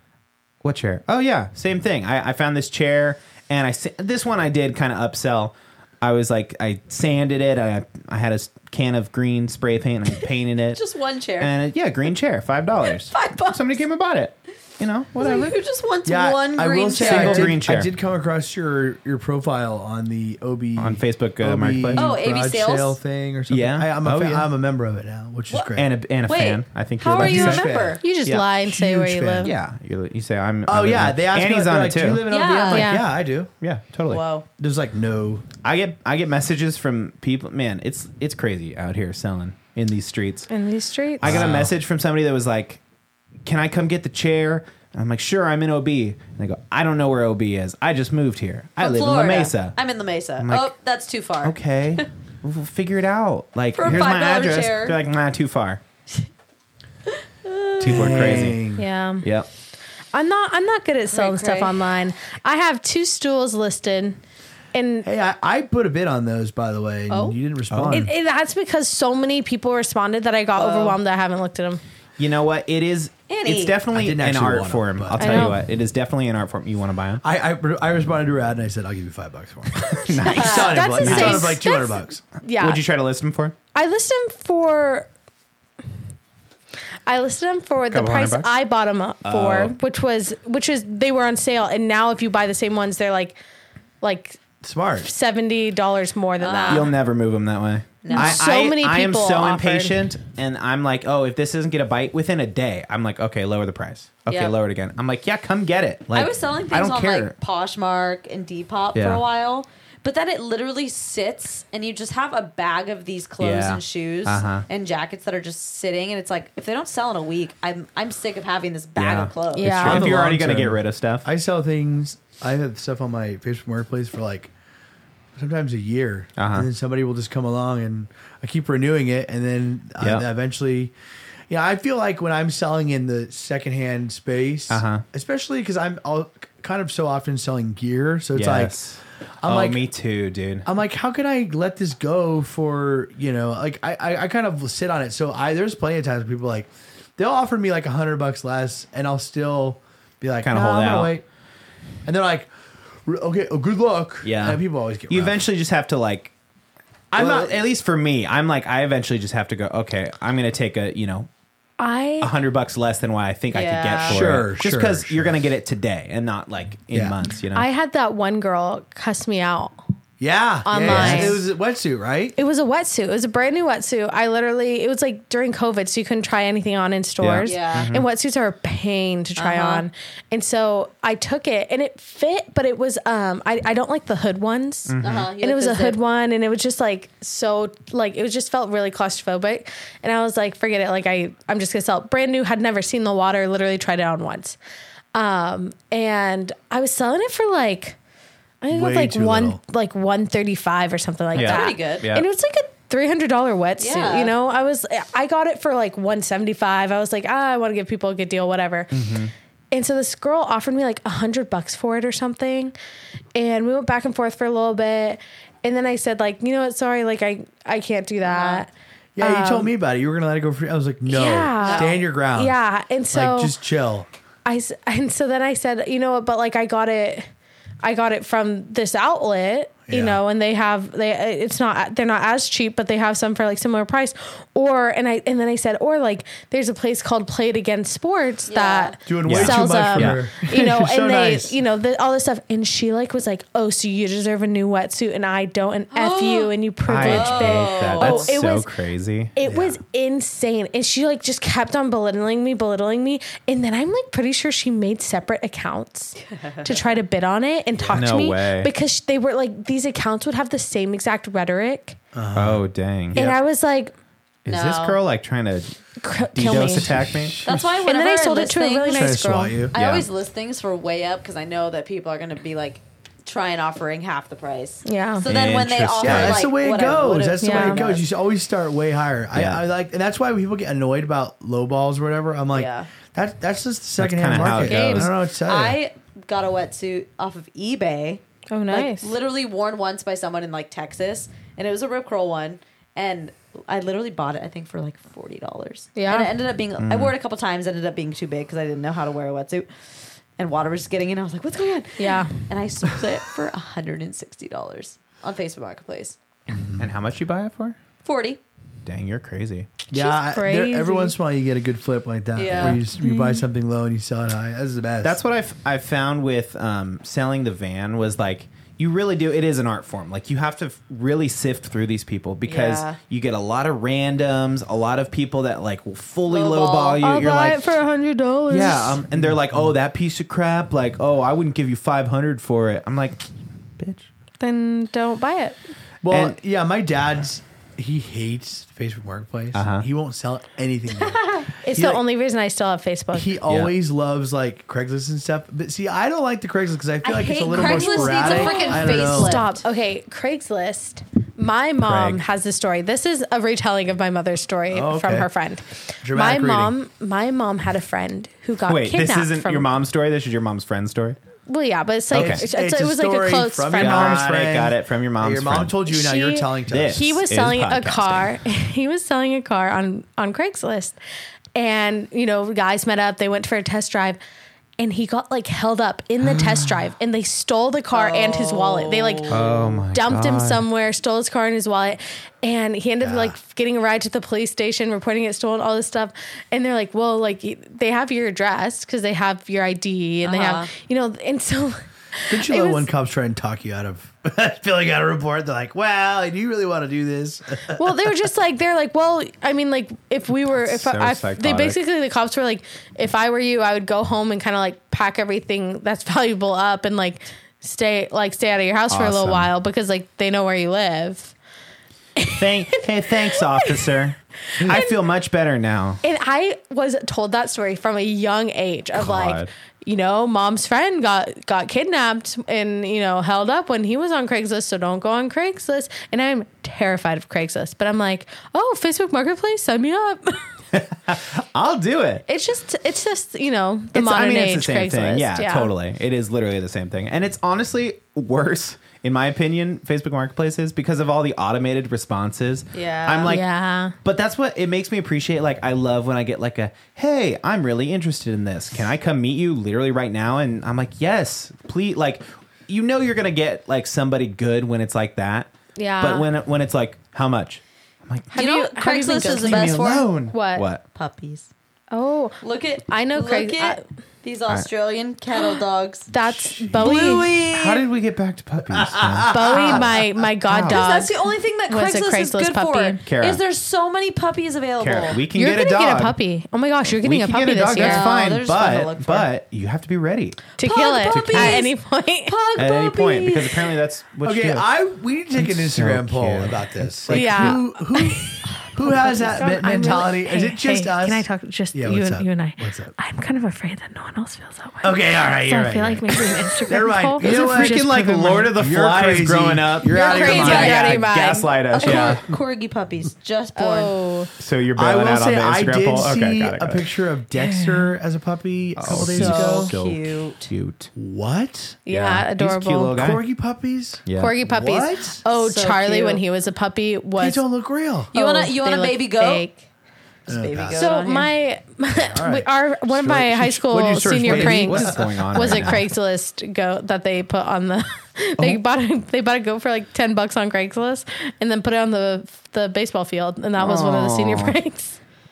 What chair? Oh yeah, same thing. I, I found this chair, and I sa- this one I did kind of upsell. I was like, I sanded it. I I had a s- can of green spray paint. and I painted it. Just one chair. And uh, yeah, green chair, five dollars. Five bucks. Somebody came and bought it. You know, whatever. Who just wants yeah, one I green will say chair? Single I did, green chair. I did come across your your profile on the OB On Facebook, uh, OB Marketplace? Oh, AB garage sales? sale thing or something. Yeah. I, am a Oh, fa- yeah. I'm a member of it now, which is great. And a, and a Wait, fan. I think. how you're are about you to a say. member? you just Yeah. lie and say where Huge you fan. live. Yeah, you, you say I'm. oh I'm a yeah, member. they asked and me he's they're on like, it Do you too. live in OB? Yeah. I'm like, Yeah. yeah. I do. Yeah, totally. Whoa. There's like no I get I get messages from people. Man, it's it's crazy out here selling in these streets. In these streets, I got a Wow. message from somebody that was like, "Can I come get the chair?" And I'm like, "Sure, I'm in OB." And they go, "I don't know where OB is. I just moved here. I From live in La Florida. Mesa." I'm in La Mesa. like, oh, that's too far. okay, we'll figure it out. Like, For a here's my $5 address. chair. They're like, "Nah, too far." People are crazy. Dang. yeah. Yep. I'm not. I'm not good at selling Cray, stuff cray. online. I have two stools listed, and Hey, I, I put a bid on those, by the way, and Oh. you didn't respond. It, it, that's because so many people responded that I got Oh. overwhelmed. That I haven't looked at them. You know what? It is. Annie. It's I definitely didn't an actually art want 'em, form. but- I'll I tell you know. what. It is definitely an art form. You want to buy them? I, I I responded to her ad and I said, I'll give you five bucks for it. nice. Son of That's like, the son same- of like two hundred that's- bucks. Yeah, Would you try to list them for? I listed them for. I listed them for the Couple hundred price bucks? I bought them up for, Oh. which was which is they were on sale, and now if you buy the same ones, they're like like Smart. seventy dollars more than that. You'll never move them that way. No. I, So I- many I am so people offered. impatient, and I'm like, oh, if this doesn't get a bite within a day, I'm like, okay, lower the price. Okay, Yeah. lower it again. I'm like, yeah, come get it. Like, I was selling I things don't on care. like Poshmark and Depop for Yeah. a while, but then it literally sits, and you just have a bag of these clothes Yeah. and shoes Uh-huh. and jackets that are just sitting, and it's like if they don't sell in a week, I'm I'm sick of having this bag Yeah. of clothes. Yeah. If On the you're already long gonna term. get rid of stuff, I sell things. I have stuff on my Facebook Marketplace for like sometimes a year, Uh-huh. and then somebody will just come along, and I keep renewing it, and then I- Yeah. eventually. Yeah, I feel like when I'm selling in the secondhand space, Uh-huh. especially because I'm all, kind of so often selling gear, so it's yes. like I'm oh, like me too, dude. I'm like, how can I let this go for you know? Like I, I, I kind of sit on it. So I there's plenty of times where people like they'll offer me like a hundred bucks less, and I'll still be like, Kinda "Nah, hold I'm gonna out." wait. And they're like, "R- okay, oh, good luck. yeah, and people always get. You rough. eventually just have to like. I'm Well, not. At least for me, I'm like, I eventually just have to go. Okay, I'm gonna take a you know a I hundred bucks less than what I think I could Yeah. get for Sure, it. Just sure, because sure. you're gonna get it today and not like in Yeah. months, you know. I had that one girl cuss me out. yeah, yeah, yeah. Online. It was a wetsuit, right? It was a wetsuit. It was a brand new wetsuit. I literally, it was like during COVID, so you couldn't try anything on in stores. Yeah. Mm-hmm. And wetsuits are a pain to try Uh-huh. on. And so I took it and it fit, but it was, um, I, I don't like the hood ones. Mm-hmm. Uh-huh. You and like it was the a hood zip. one and it was just like so like it was just felt really claustrophobic and i was like forget it like i i'm just gonna sell it. brand new had never seen the water literally tried it on once um and i was selling it for like i think it Way was like too one little. like 135 or something like Yeah. that That's pretty good. Yeah. and it was like a $300 wetsuit Yeah. you know i was i got it for like 175 i was like ah, i want to give people a good deal whatever Mm-hmm. and so this girl offered me like a hundred bucks for it or something. And we went back and forth for a little bit. And then I said, like, you know what, sorry, like I, I can't do that. Yeah, you told me about it. You were gonna let it go free. I was like, no, Um, Yeah. stand your ground. Yeah. And so like just chill. I s- and so then I said, you know what, but like I got it, I got it from this outlet, you Yeah. know, and they have they it's not they're not as cheap, but they have some for like similar price. Or and I and then I said, or like there's a place called Play It Again Sports Yeah. that Doing way too sells much for um, her. you know, You're so and they nice. you know the, all this stuff. And she like was like, oh, so you deserve a new wetsuit and I don't, and f you and you privilege bitch. that. Oh, That's it so was- crazy. It was insane. And she like just kept on belittling me, belittling me. And then I'm like pretty sure she made separate accounts to try to bid on it and talk to No me way. because they were like these accounts would have the same exact rhetoric. Uh-huh. oh dang! And I was like Is this No. girl like trying to cr- kill me. DDoS attack me? That's why And whenever then I sold it list to a really things- Trying nice to girl. swat you. I Yeah. always list things for way up because I know that people are going to be like trying offering half the price. Yeah. So then when they Interesting. offer, Yeah, Yeah, that's like, the way it whatever, goes. whatever- That's the Yeah. way it goes. You should always start way higher. Yeah. I, I like, and that's why people get annoyed about low balls or whatever. I'm like, Yeah. that that's just the secondhand kinda how it market. I goes. don't know what to tell you. I got a wetsuit off of eBay. Oh nice. Like literally worn once by someone in like Texas, and it was a rip curl one, and I literally bought it I think for like forty dollars. Yeah. and it ended up being I Mm. wore it a couple times, ended up being too big because I didn't know how to wear a wetsuit, and water was just getting in. I was like, what's going on? yeah. and I sold it for hundred and sixty dollars on Facebook Marketplace. And how much you buy it for? Forty. Dang, you're crazy. yeah, She's I- there- crazy. every once in a while you get a good flip like that Yeah. Mm-hmm. where you, s- you buy something low and you sell it high. That's the best. That's what I, f- I found with um, selling the van was like you really do. It is an art form. Like you have to f- really sift through these people because Yeah. you get a lot of randoms, a lot of people that like will fully Lowball. lowball you. I'll You're buy like, it for a hundred dollars. yeah, um, and they're like, oh, that piece of crap. Like, oh, I wouldn't give you five hundred for it. I'm like, bitch. then don't buy it. well, and- yeah, my dad's he hates Facebook Marketplace. Uh-huh. He won't sell anything. there. It's He, the like- only reason I still have Facebook. he always loves like Craigslist and stuff. But see, I don't like the Craigslist because I feel I like it's a hate little Craigslist needs a more sporadic. freaking I don't know. facelift. Stop. Okay, Craigslist. My mom Craig. has this story. This is a retelling of my mother's story Oh, from okay. her friend. Dramatic my reading. mom, my mom had a friend who got Wait, Uh, kidnapped. this isn't from, your mom's story. This is your mom's friend's story. Well, yeah, but it's like Okay. it's, It's it's- a it was like a story close from friend. your of ours. mom's friend. Got it from your mom's Your mom friend. told you. Now you're She- telling to This. us. he was is selling a podcasting. car. He was selling a car on on Craigslist, and you know, guys met up. They went for a test drive, and he got like held up in the test drive and they stole the car and his wallet. They like Oh my dumped him God. somewhere, stole his car and his wallet, and he ended up like getting a ride to the police station, reporting it stolen, all this stuff. And they're like, "Well, like y- they have your address because they have your ID and they Uh-huh. have, you know." And so, Didn't you It let was- one cops try and talk you out of filling out a report? They're like, "Well, do you really want to do this?" well, they were just like, they're like, "Well, I mean, like if we were, if so I, I they psychotic. basically the cops were like, if I were you, I would go home and kind of like pack everything that's valuable up and like." Stay like stay out of your house for a little Awesome. while because like they know where you live. Thank, hey, thanks, officer. I feel much better now. And I was told that story from a young age of God. like, you know, mom's friend got got kidnapped and you know held up when he was on Craigslist, so don't go on Craigslist. And I'm terrified of Craigslist, but I'm like, oh, Facebook Marketplace, sign me up. I'll do it. it's just, it's just, you know, the It's- modern age Craigslist. thing. Yeah, totally. It is literally the same thing. And it's honestly worse, in my opinion, Facebook Marketplace is because of all the automated responses. Yeah. I'm like, Yeah. but that's what it makes me appreciate. Like, I love when I get like a, hey, I'm really interested in this. Can I come meet you literally right now? And I'm like, yes, please. Like, you know, you're going to get like somebody good when it's like that. Yeah. But when, when it's like, how much? Have you know what have been Craigslist is ghosted? about? Best for- What? What? Puppies. Oh, Look at I know Look Craig- at I- these Australian cattle dogs. that's Bowie. How did we get back to puppies? man? Bowie, my Ah. my god dog. That's the only thing that Was Craigslist, a is Uh, Craigslist good puppy. for. Kara. Is there's so many puppies available? Kara, we can You're get a gonna dog. get a puppy. Oh my gosh, you're getting we a can puppy get a dog. this year. That's No, they're fine, just fun to look but for. but you have to be ready to Pug kill it puppies. at any point. Pug at any point puppies. because apparently that's what. she Okay, does. I we need to take an That's so Instagram poll cute. about this. Like, Yeah. who who who has that I'm me- really- mentality? is hey, it just hey, us? Can I talk? Just Yeah, you, what's and, up? you and I. What's up? I'm kind of afraid that no one else feels that way. Okay, all right, So you're I right, feel you're like maybe an Instagram Never mind. poll. You know is what? just Freaking like proving Lord my- of the You're Flies crazy. growing up. You're out outta your crazy, of mind. your mind. you're outta Yeah, your mind. gaslight us. A Yeah. cor- corgi puppies just born. Oh, So you're I bailing will out on say the I Instagram did poll. see Okay, got it. a got it. picture of Dexter as a puppy a couple Oh, days so ago. cute. cute. cute. What? yeah, He's a cute adorable. little guy. Corgi puppies? Yeah. Corgi puppies. What? Oh, So Charlie cute. when he was a puppy They was. don't look real. You wanna oh, you they wanna look baby goat? fake. This baby pass. goat So on here. my, right. our one of my Search- high what did school you search? What senior did you- pranks What is going on? was right a now? Oh. Craigslist goat that they put on the. They bought a, they bought a goat for like ten bucks on Craigslist and then put it on the the baseball field and that was one of the senior Aw. pranks.